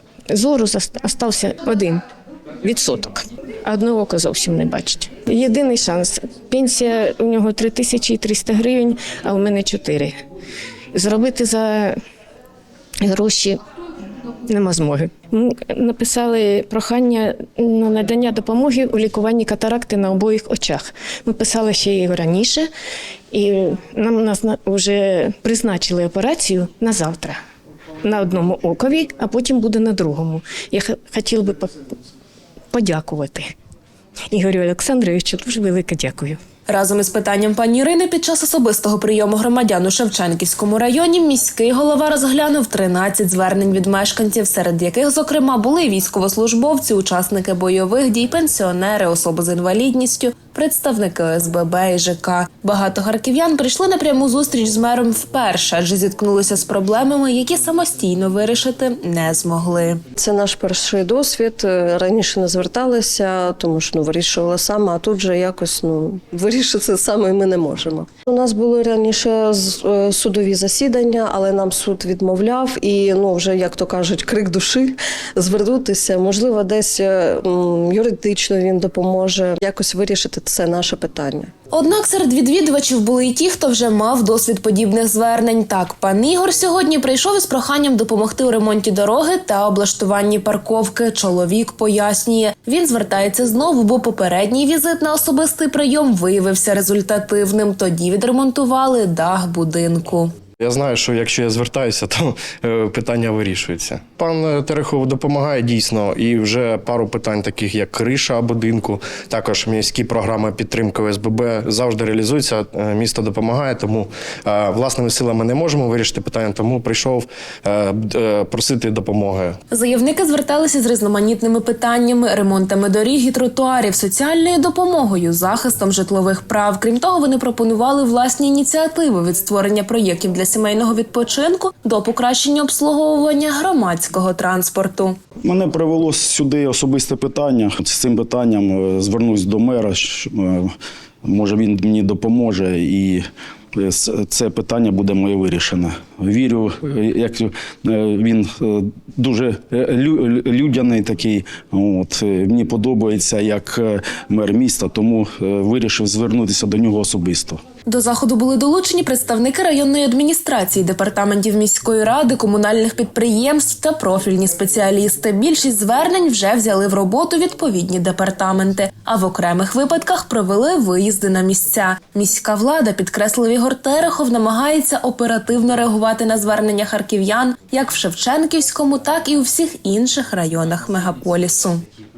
зору залишився один відсоток. а Одне око зовсім не бачить. Єдиний шанс. Пенсія у нього 3300 гривень, а у мене 4. Зробити за гроші нема змоги. Ми написали прохання на надання допомоги у лікуванні катаракти на обоїх очах. Ми писали ще й раніше, і нам нас вже призначили операцію на завтра. На одному окові, а потім буде на другому. Я хотіла би подякувати Ігорю Олександровичу. Дуже велике дякую. Разом із питанням пані Ірини під час особистого прийому громадян у Шевченківському районі міський голова розглянув 13 звернень від мешканців, серед яких, зокрема, були військовослужбовці, учасники бойових дій, пенсіонери, особи з інвалідністю, представники ОСББ і ЖК. Багато харків'ян прийшли на пряму зустріч з мером вперше, адже зіткнулися з проблемами, які самостійно вирішити не змогли. Це наш перший досвід. Е, Раніше не зверталися, тому що ну, вирішувала сама, а тут же якось ну, вирішити саме ми не можемо. У нас були раніше з- е, судові засідання, але нам суд відмовляв і ну, вже, як то кажуть, крик душі звернутися. Можливо, десь е, юридично він допоможе якось вирішити це наше питання. Однак серед відвідувачів були і ті, хто вже мав досвід подібних звернень. Так, пан Ігор сьогодні прийшов із проханням допомогти у ремонті дороги та облаштуванні парковки. Чоловік пояснює, він звертається знову, бо попередній візит на особистий прийом виявився результативним. Тоді відремонтували дах будинку. Я знаю, що якщо я звертаюся, то е, питання вирішується. Пан е, Терехов допомагає дійсно, і вже пару питань, таких як криша будинку, також міські програми підтримки ОСББ завжди реалізуються. Е, Місто допомагає, тому власними силами не можемо вирішити питання. Тому прийшов просити допомоги. Заявники зверталися з різноманітними питаннями, ремонтами доріг і тротуарів, соціальною допомогою, захистом житлових прав. Крім того, вони пропонували власні ініціативи від створення проєктів для сімейного відпочинку до покращення обслуговування громадського транспорту. Мене привело сюди особисте питання. З цим питанням е, звернусь до мера. е, Може він мені допоможе, і е, це питання буде моє вирішене. Вірю, як він дуже людяний такий. От мені подобається як мер міста, тому вирішив звернутися до нього особисто. До заходу були долучені представники районної адміністрації, департаментів міської ради, комунальних підприємств та профільні спеціалісти. Більшість звернень вже взяли в роботу відповідні департаменти, а в окремих випадках провели виїзди на місця. Міська влада, підкреслив Ігор Терехов, намагається оперативно реагувати на звернення харків'ян як в Шевченківському, так і у всіх інших районах мегаполісу.